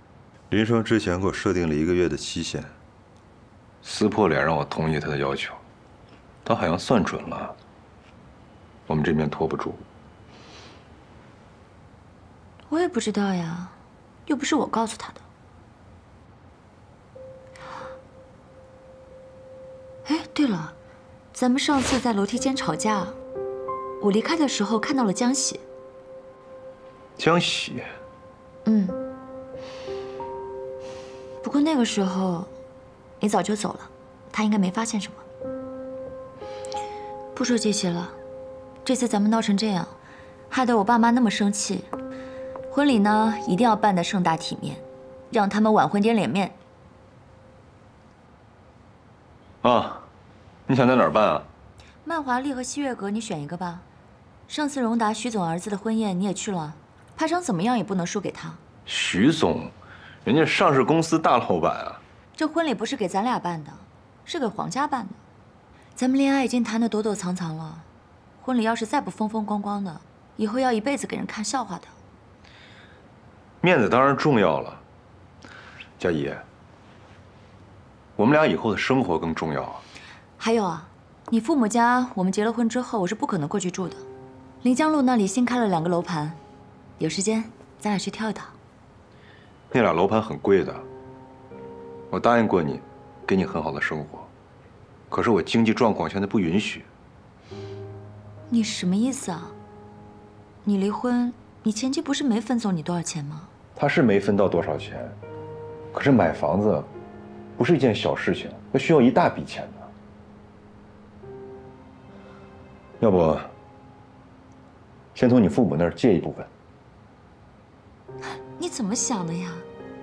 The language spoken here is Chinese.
林双之前给我设定了一个月的期限，撕破脸让我同意他的要求，他好像算准了，我们这边拖不住。我也不知道呀。又不是我告诉他的。哎，对了，咱们上次在楼梯间吵架，我离开的时候看到了江喜。江喜。嗯。不过那个时候，你早就走了，他应该没发现什么。不说这些了，这次咱们闹成这样，害得我爸妈那么生气。婚礼呢，一定要办得盛大体面，让他们晚婚点脸面。啊，你想在哪儿办啊？曼华丽和西月阁，你选一个吧。上次荣达徐总儿子的婚宴你也去了，排场怎么样也不能输给他。徐总，人家上市公司大老板啊。这婚礼不是给咱俩办的，是给皇家办的。咱们恋爱已经谈得躲躲藏藏了，婚礼要是再不风风光光的，以后要一辈子给人看笑话的。面子当然重要了，佳怡。我们俩以后的生活更重要啊。还有啊，你父母家我们结了婚之后，我是不可能过去住的。临江路那里新开了两个楼盘，有时间咱俩去挑一挑。那俩楼盘很贵的，我答应过你，给你很好的生活，可是我经济状况现在不允许。你什么意思啊？你离婚，你前妻不是没分走你多少钱吗？他是没分到多少钱，可是买房子不是一件小事情，那需要一大笔钱呢。要不，先从你父母那儿借一部分。你怎么想的呀？